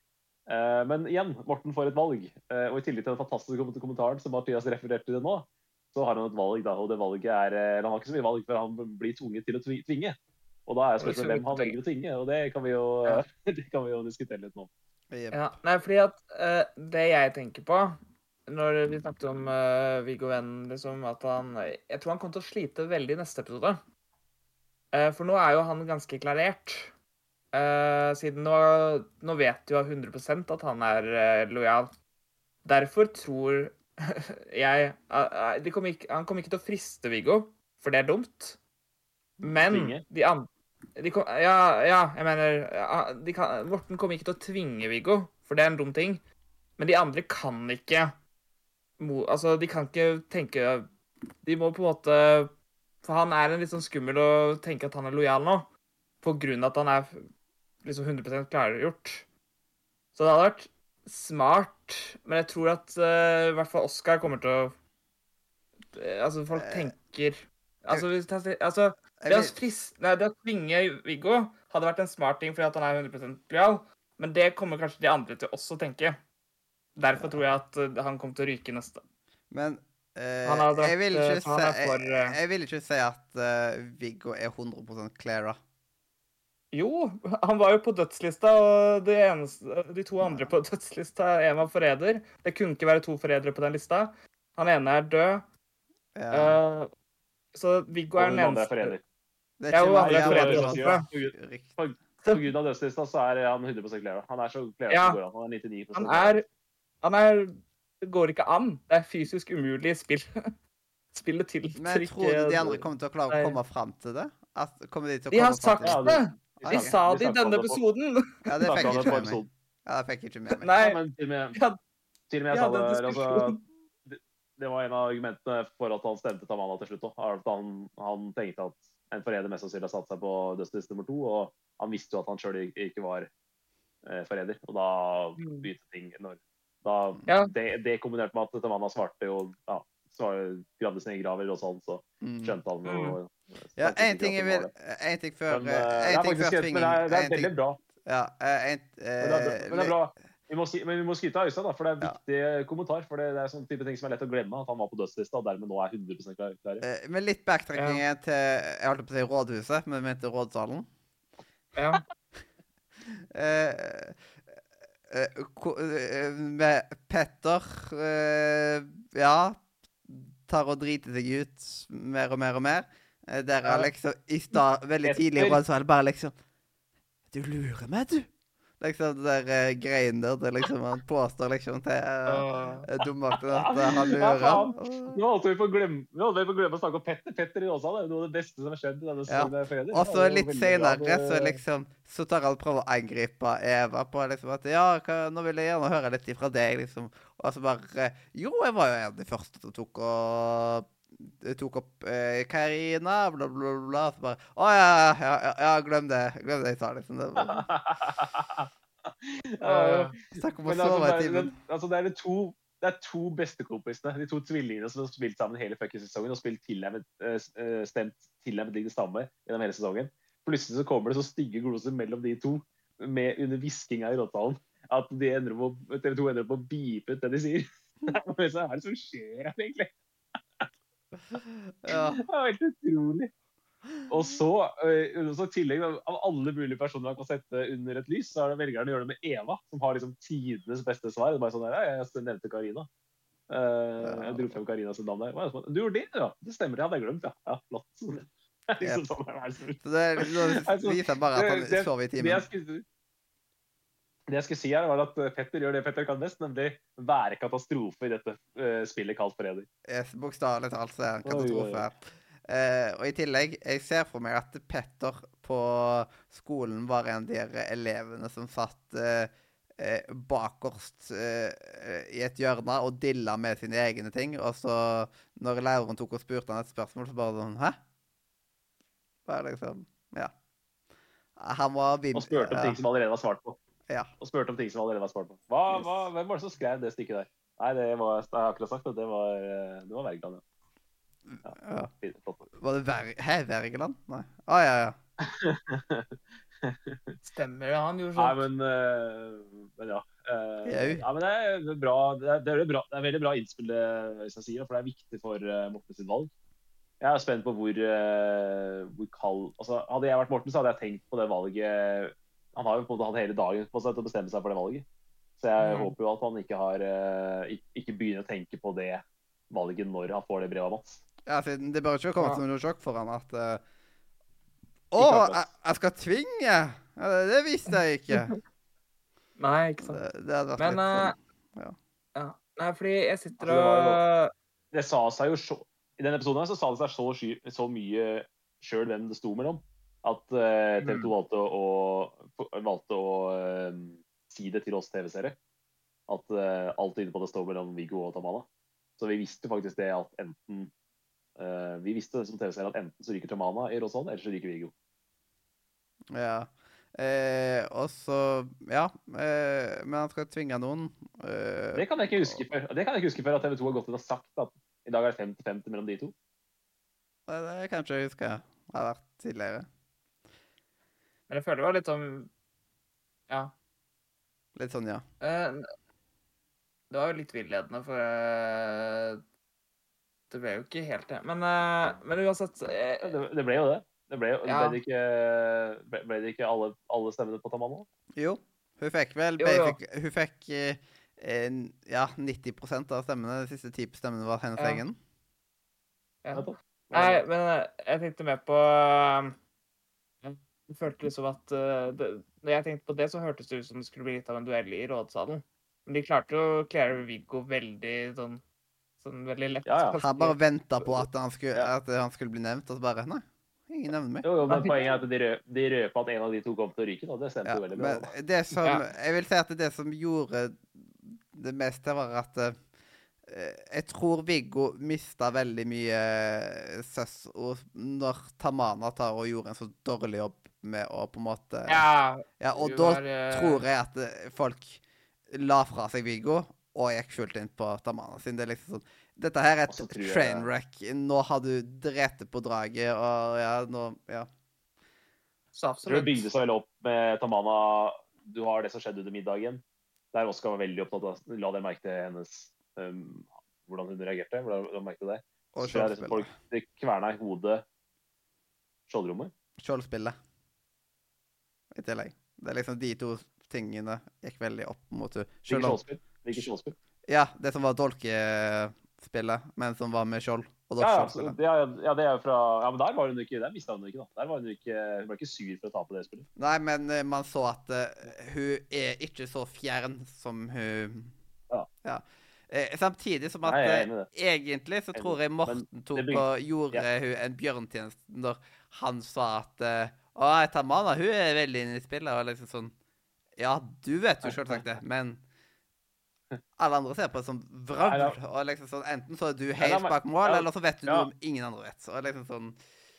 Eh, men igjen, Morten får et valg. Eh, og i tillegg til den fantastiske kommentaren som Mathias refererte til nå, så har han et valg, da. Og det valget er eh, Han har ikke så mye valg, for han blir tvunget til å tvinge. Og da er spørsmålet hvem han velger å tvinge, og det kan vi jo, Ja. det kan vi jo diskutere litt nå. Ja. Nei, fordi at uh, det jeg tenker på når vi snakket om uh, Viggo Venn, liksom, at han Jeg tror han kommer til å slite veldig i neste episode. Uh, for nå er jo han ganske klarert. Uh, siden nå, nå vet jo 100 at han er uh, lojal. Derfor tror jeg kommer ikke, Han kommer ikke til å friste Viggo, for det er dumt. Men Tvinge? de andre kom, ja, ja, jeg mener ja, kan, Morten kommer ikke til å tvinge Viggo, for det er en dum ting. Men de andre kan ikke Altså, de kan ikke tenke De må på en måte For han er en litt sånn skummel å tenke at han er lojal nå, på grunn av at han er liksom 100% klargjort. Så det hadde vært smart, men jeg tror at uh, i hvert fall Oscar kommer til å eh, Altså, folk Eh, tenker Altså, hvis, altså det å, vil- frist, nei, det å tvinge Viggo hadde vært en smart ting fordi at han er 100% lojal, men det kommer kanskje de andre til også å tenke. Derfor tror jeg at eh, han kommer til å ryke neste. Men eh, Han vært, jeg, vil eh, ikke han er for, jeg, eh, jeg vil ikke si at uh, Viggo er 100% Clara. Jo, han var jo på dødslista, og de, eneste, de to andre på dødslista, en var forræder. Det kunne ikke være to forrædere på den lista. Han ene er død. Ja. Uh, så Viggo er den eneste. forræder. det ja, er forræder som- På grunn- På grunn av dødslista så er han 100 Clara. Han er så Clara Ja. som går an. Han er 99 Han er Han er Det går ikke an. Det er fysisk umulig spill. Spillet til Men tror du de andre kommer til å klare å komme fram til det? At, kommer de til å De har komme frem sagt til Ja, det! de- De sa det i denne episoden! Ja, det fikk jeg ikke med meg. Ja, det fikk jeg ikke med meg. Nei. Ja, men til og med, til og med jeg sa det, altså, det, det var en av argumentene for at han stemte Tamana til slutt. òg. Han, han tenkte at en forræder mest sannsynlig har satt seg på dødsliste nummer to, og han visste jo at han sjøl ikke var eh, forræder. Og da Mm. begynte ting når da, Ja. det, det kombinert med at Tamana svarte jo ja, gravde sin egen grav eller noe så Mm. skjønte han og Ja, én ting jeg vil Én. En ting før Men, eh, eh, En ting faktisk før men det er, det er veldig bra. Ja, en, uh, Men det er, eh, men det er bra. Vi må, men vi må skryte av Øystein, da, for det er en Ja. viktig kommentar. For det, det er sånn type ting som er lett å glemme. At han var på dødslista og dermed nå er 100 klar. klar. Uh, Med litt backtracking til Jeg holdt på å si rådhuset, men vi mente rådsalen. Ja. Eh, eh, eh, med Petter eh, Ja, tar og driter seg ut mer og mer og mer. Eh, der er liksom i stad, veldig tidlig bare liksom Du lurer meg, du! Liksom det der uh, greien der. Det liksom, han påstår liksom til uh, dummakten at uh, han lurer. Ja. Nå holdt vi på å glemme, å snakke om Petter. Petter i Åsa, det er noe av det beste som har skjedd i denne Ja. Og så litt seinere så liksom Så tar han prøver å angripe Eva på liksom at Ja, hva, nå vil jeg gjerne høre litt ifra deg, liksom. Og så bare Jo, jeg var jo en av de første som tok og tok opp eh, Karina, bla, bla, bla. Så bare Å ja, ja, ja, ja, glem det. Glem det jeg sa, liksom. Det Snakk om å altså, sove i timen. altså, det er de to det er to bestekompisene, de to tvillingene som har spilt sammen hele sesongen og spilt tilnærmet, uh, stemt tilnærmet lik det samme gjennom hele sesongen. Plutselig så kommer det så stygge gloser mellom de to med under hviskinga i råtalen at de ender på TV 2 ender opp å beepe ut det de sier. Hva er det som skjer her, egentlig? Ja. Det var helt utrolig. Og så, eh, så i tillegg av alle mulige personer man kan sette under et lys, så er det velgerne å gjøre det med Eva, som har liksom tidenes beste svar. Det er bare sånn der, jeg nevnte Karina. Eh, jeg dro frem Karinas navn der. Sånn, Du gjorde det, ja? Det stemmer, jeg hadde glemt, ja. Ja, flott. sånn, det er så- Så det, det viser bare at han det- i timen. Det jeg skulle si her, var at Petter gjør det Petter kan best, nemlig være katastrofe i dette eh, spillet kalt Forræder. Yes, Bokstavelig talt så er det en Oi, oi, oi. katastrofe. Eh, og i tillegg, jeg ser for meg at Petter på skolen var en av de elevene som satt uh, uh, bakerst eh, i et hjørne og dilla med sine egne ting. Og så, når læreren tok og spurte han et spørsmål, så bare sånn Hæ? Bare liksom Ja. Han var. Og spurte om ting som allerede var svart på. Ja. Og spurte om ting som allerede var svart på. Hva, hva, hvem var det som skrev det stykket der? Nei, det var, jeg har akkurat sagt at det var, eh, det var Wergeland, ja. ja. ja. Var det Ver Hæ, Wergeland? Nei. Å ja, ja. stemmer det, han gjorde Nei, sånn. men, uh, men ja. Uh, ja, men det er bra. Det er, det er, bra, det er veldig bra innspill, det jeg sier, for det er viktig for uh, Morten sitt valg. Jeg er spent på hvor, uh, hvor kald altså, Hadde jeg vært Morten, så hadde jeg tenkt på det valget Han har jo på en måte hatt hele dagen på seg til å bestemme seg for det valget. Så jeg Mm. håper jo at han ikke, har, eh, ikke, begynner å tenke på det valget når han får det brevet av Mats. Ja, det bør ikke komme Ja. som noe sjokk for han at uh, Å, jeg, jeg skal tvinge! Ja, det, det visste jeg ikke. Nei, ikke sant. Det, det hadde vært Men litt eh, sånn. ja. Nei, fordi jeg sitter Altså, det og Det sa seg jo så, I denne episoden her så sa det seg så, så mye sjøl hvem det sto mellom, at uh, TV 2 Mm. valgte å, valgte å eh, si det til oss TV-seere. At eh, alt tyder på at det står mellom Viggo og Tamala. Så vi visste faktisk det at enten Uh, Vi visste som TV-seere at enten så ryker Tamala i Rosson, eller så ryker Viggo. Ja. Eh, og så Ja. Eh, men han skal tvinge noen. Eh, Det kan jeg ikke huske før Det kan jeg ikke huske før at TV 2 har gått inn og sagt at i dag er det 50-50 mellom de to. det, det kan ikke huske det har vært tidligere. Men jeg føler det var litt sånn Ja. Litt sånn, ja. Eh, Det var jo litt villedende, for eh, det ble jo ikke helt det. Men, eh, men uansett eh, Det, det ble jo det. Det ble, jo- Ja. ble, det ikke, ble, ble det ikke alle, alle stemmene på Tamala? Jo. Hun fikk vel Jo, jo. Fikk, Hun fikk eh, ja, 90% av stemmene. De siste 10 stemmene var hennes Ja. egen. ja. Nei, men jeg tenkte mer på Jeg følte liksom at eh, det, Når jeg tenkte på det, så hørtes det ut som det skulle bli litt av en duell i rådsalen. Men de klarte å cleare Viggo veldig sånn, sånn veldig lett. Ja, ja. Han bare venta på at han, skulle, at han skulle bli nevnt, og så bare Nei, ingen nevner meg. Jo, jo, men Poenget er at de, rø de røpa at en av de to kom til å ryke. Da. Det stemte Ja, veldig bra. men det som Jeg vil si at det som gjorde det meste, var at eh, jeg tror Viggo mista veldig mye eh, søss og når Tamana tar og gjorde en så dårlig jobb med å på en måte Ja, Ja, og da var, eh, tror jeg at eh, folk la fra seg Viggo og gikk fullt inn på Tamana. sin. det er liksom sånn Dette her er et trainwreck. train wreck. Nå har du drept på draget, og ja, nå Ja. Så absolutt. det bygde seg veldig opp med Tamana. Du har det som skjedde under middagen. Der Oskar var veldig opptatt av La dere merke til hennes um, Hvordan hun reagerte. Hvordan la dere merke til det? Og liksom skjoldspillet. folk det kverna i hodet skjoldrommet. Skjoldspillet. I tillegg. Det er liksom de to tingene gikk veldig opp mot henne. Hvilket skjoldspill? Ja, det som var dolkespillet, men som var med skjold. Ja, ja, det er, ja, det er jo fra Ja, men der var hun ikke Der mista hun ikke, da. Der var hun ikke Hun ble ikke sur for å tape det spillet. Nei, men eh, man så at uh, hun er ikke så fjern som hun Ja. Eh, samtidig som at Nei, eh, enig i det. egentlig så tror jeg Morten tok og gjorde hun en bjørntjeneste når han sa at eh, Å, Tamana, hun er veldig inne i spillet. Og liksom sånn Ja, du vet jo selvsagt det, men alle andre ser på det som vrøvl. Og liksom sånn, Enten så er du helt bak mål, eller så vet du noe om ingen andre vet. Og liksom sånn